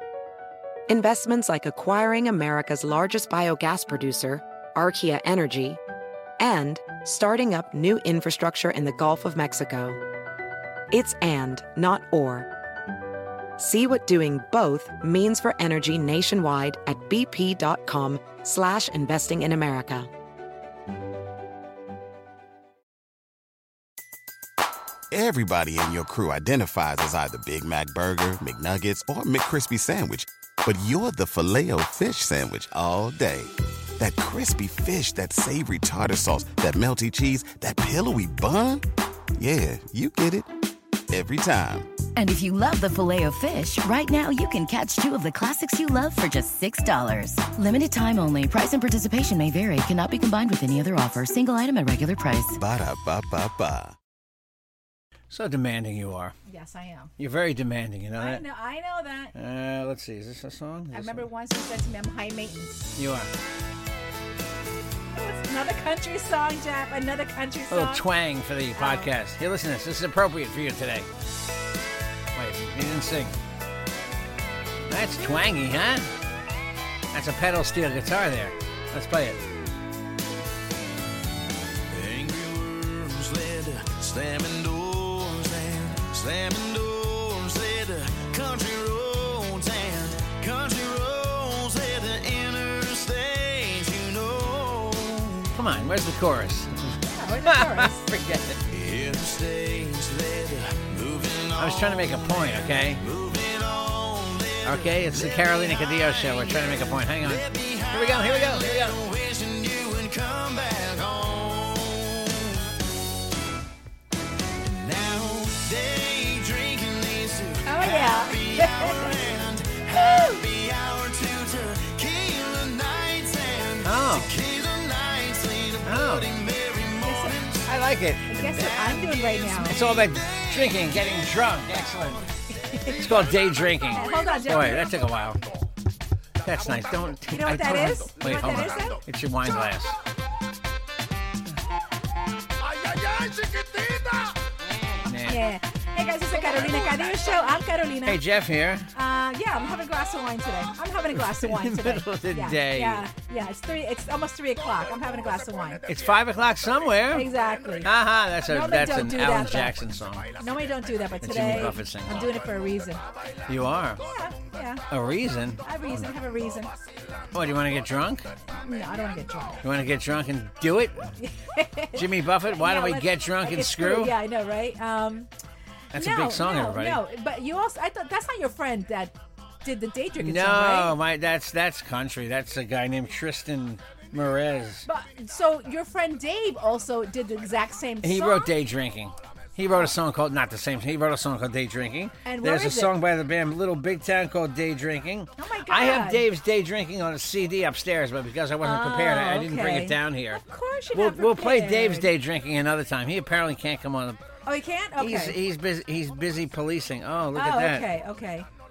Investments like acquiring America's largest biogas producer, Archaea Energy, and starting up new infrastructure in the Gulf of Mexico. It's and, not or. See what doing both means for energy nationwide at bp.com slash investing in America. Everybody in your crew identifies as either Big Mac Burger, McNuggets, or McCrispy Sandwich, but you're the filet fish Sandwich all day. That crispy fish, that savory tartar sauce, that melty cheese, that pillowy bun. Yeah, you get it. Every time. And if you love the filet of fish, right now you can catch two of the classics you love for just $6. Limited time only. Price and participation may vary. Cannot be combined with any other offer. Single item at regular price. Ba-da-ba-ba-ba. So demanding you are. Yes, I am. You're very demanding, you know I that? know. I know that. Uh, let's see, is this a song? Is I this remember one? once you said to me, "I'm high maintenance." You are. Oh, it's another country song, Jeff. Another country A song. little twang for Oh. the podcast. Here, listen to this. This is appropriate for you today. Wait, you didn't sing. That's twangy, huh? That's a pedal steel guitar there. Let's play it. Angry words led to slamming doors and slamming doors led to country roads and country roads led to interstates. You know, Come on, where's the chorus? Yeah, we're in the chorus. Forget it. interstates led to moving on. I was trying to make a point, okay? Moving on, led Okay, it's the Carolina Cadillo show. We're trying to make a point. Hang on. Here we go, here we go, here we go. to wishing you would come back home. Now day drinking leads to Oh yeah. Happy hour and happy hour to tequila nights and Oh, tequila nights lead a oh. bloody merry morning. I like it. And guess what I'm doing right now? It's all about drinking, getting drunk. Excellent. It's called day drinking. Hold on, Jeff. Boy, that took a while. That's nice. Don't. You know what I that totally- is? You Wait, know what hold that on. is, Ed? It's your wine glass. Ay, ay, ay, chiquitita! Yeah. Yeah. Hey guys, it's the Carolina Cadillo show. I'm Carolina. Hey, Jeff here. Uh, yeah, I'm having a glass of wine today. I'm having a glass of wine In the today. middle of the yeah, day. Yeah, yeah. It's three. It's almost three o'clock. I'm having a glass of wine. It's five o'clock somewhere. Exactly. Aha, that's a Normally that's don't an do Alan that, though. Jackson song. Normally don't do that, but Jimmy today Buffett sings. I'm doing it for a reason. You are Yeah, yeah. a reason. I have a reason. I have a reason. Oh, do you want to get drunk? No, I don't want to get drunk. You want to get drunk and do it? Jimmy Buffett, why Yeah, don't we let's- get drunk and get screw? Yeah, I know, right? Um, That's no, a big song, no, everybody. No, but you also, I thought that's not your friend that did the day drinking No, song, right? my that's that's country. That's a guy named Tristan Merez. But so your friend Dave also did the exact same. He song? wrote Day Drinking. He wrote a song called not the same. He wrote a song called Day Drinking. And where there's a is it? song by the band Little Big Town called Day Drinking. Oh my I have God. Oh, Dave's Day Drinking on a CD upstairs, but because I wasn't prepared, I, I didn't bring okay. it down here. Of course you're We'll, not we'll play prepared. Dave's Day Drinking another time. He apparently can't come on. Oh, he can't. Okay. He's he's busy. He's busy policing. Oh, look oh, at that. okay, okay,